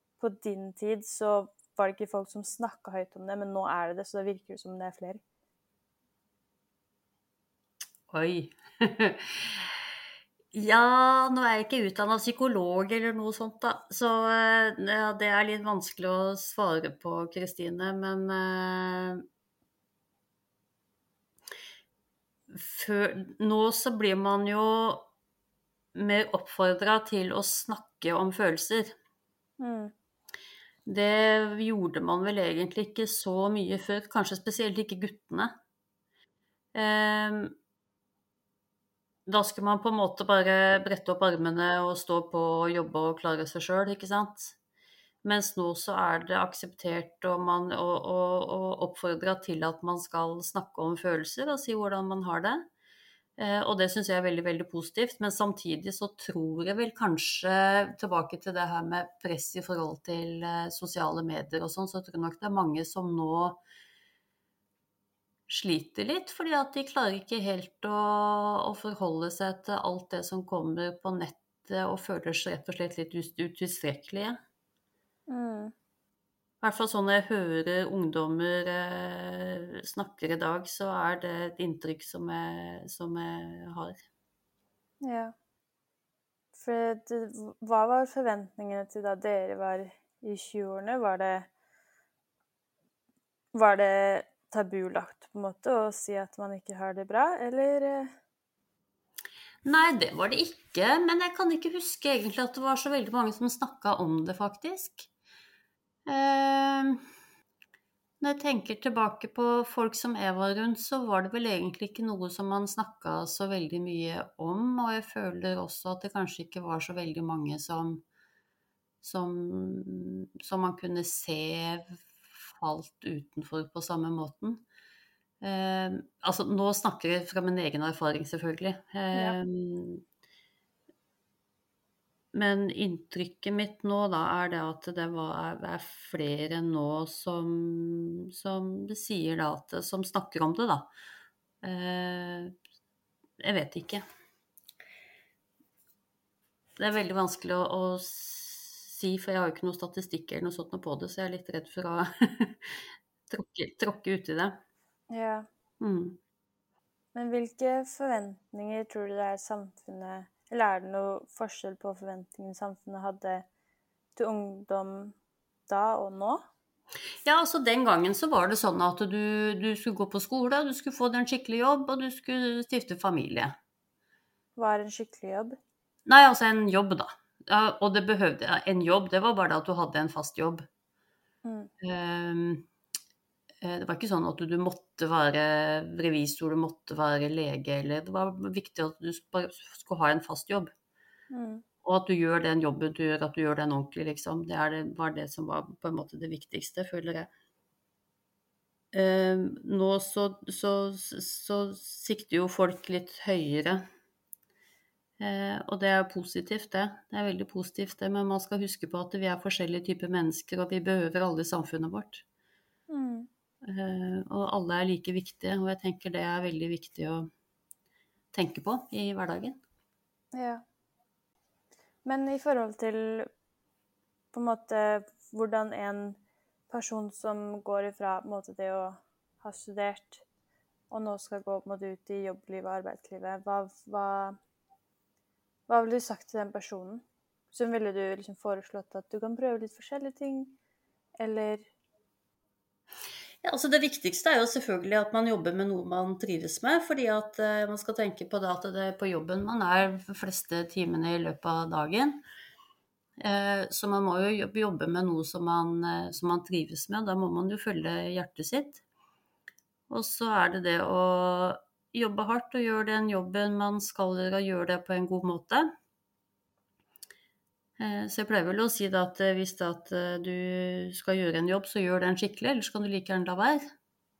på din tid så var det ikke folk som snakka høyt om det, men nå er det det, så det virker det som det er flere? Oi. ja, nå er jeg ikke utdanna psykolog eller noe sånt, da. Så eh, ja, det er litt vanskelig å svare på, Kristine. Men uh, før, nå så blir man jo mer oppfordra til å snakke om følelser. Mm. Det gjorde man vel egentlig ikke så mye før, kanskje spesielt ikke guttene. Eh, da skulle man på en måte bare brette opp armene og stå på og jobbe og klare seg sjøl, ikke sant. Mens nå så er det akseptert og, man, og, og, og oppfordra til at man skal snakke om følelser og si hvordan man har det. Eh, og det syns jeg er veldig veldig positivt. Men samtidig så tror jeg vel kanskje tilbake til det her med press i forhold til eh, sosiale medier og sånn, så tror jeg nok det er mange som nå sliter litt, fordi at de klarer ikke helt å, å forholde seg til alt det som kommer på nettet, og føler seg rett og slett litt utilstrekkelige. Mm. I hvert fall sånn jeg hører ungdommer eh, snakker i dag, så er det et inntrykk som jeg, som jeg har. Ja. For det, hva var forventningene til da dere var i 20-årene? Var det Var det tabulagt på en måte å si at man ikke har det bra, eller? eh? Nei, det var det ikke. Men jeg kan ikke huske egentlig at det var så veldig mange som snakka om det, faktisk. Eh, når jeg tenker tilbake på folk som jeg var rundt, så var det vel egentlig ikke noe som man snakka så veldig mye om. Og jeg føler også at det kanskje ikke var så veldig mange som, som, som man kunne se falt utenfor på samme måten. Eh, altså, nå snakker jeg fra min egen erfaring, selvfølgelig. Ja. Men inntrykket mitt nå da er det at det var, er flere nå som, som sier da at Som snakker om det, da. Eh, jeg vet ikke. Det er veldig vanskelig å, å si, for jeg har jo ikke noe statistikk eller noe sånt på det, så jeg er litt redd for å tråkke, tråkke uti det. Ja. Mm. Men hvilke forventninger tror du det er samfunnet Eller er det noe forskjell på forventningene samfunnet hadde til ungdom da og nå? Ja, altså Den gangen så var det sånn at du, du skulle gå på skole, du skulle få deg en skikkelig jobb, og du skulle stifte familie. Hva er en skikkelig jobb? Nei, altså en jobb, da. Ja, og det behøvde En jobb, det var bare det at du hadde en fast jobb. Mm. Eh, det var ikke sånn at du måtte være revisor, du måtte være lege, eller Det var viktig at du bare skulle ha en fast jobb. Mm. Og at du gjør den jobben du gjør, at du gjør den ordentlig, liksom. Det det, var det som var på en måte det viktigste, føler jeg. Eh, nå så, så, så sikter jo folk litt høyere. Eh, og det er positivt, det. Det er veldig positivt, det. Men man skal huske på at vi er forskjellige typer mennesker, og vi behøver alle i samfunnet vårt. Mm. Eh, og alle er like viktige, og jeg tenker det er veldig viktig å tenke på i hverdagen. Ja. Men i forhold til på en måte hvordan en person som går ifra på en måte det å ha studert, og nå skal gå på en måte ut i jobblivet og arbeidslivet, hva, hva, hva ville du sagt til den personen? Så ville du liksom foreslått at du kan prøve litt forskjellige ting, eller Ja, altså Det viktigste er jo selvfølgelig at man jobber med noe man trives med. fordi at eh, man skal tenke på det at det er på jobben man er de fleste timene i løpet av dagen. Eh, så man må jo jobbe med noe som man, eh, som man trives med, og da må man jo følge hjertet sitt. Og så er det det å jobbe hardt og gjøre den jobben man skal gjøre, gjøre det på en god måte. Eh, Så jeg pleier vel å si at eh, hvis at eh, du skal gjøre en jobb, så gjør den skikkelig, ellers kan du like gjerne la være.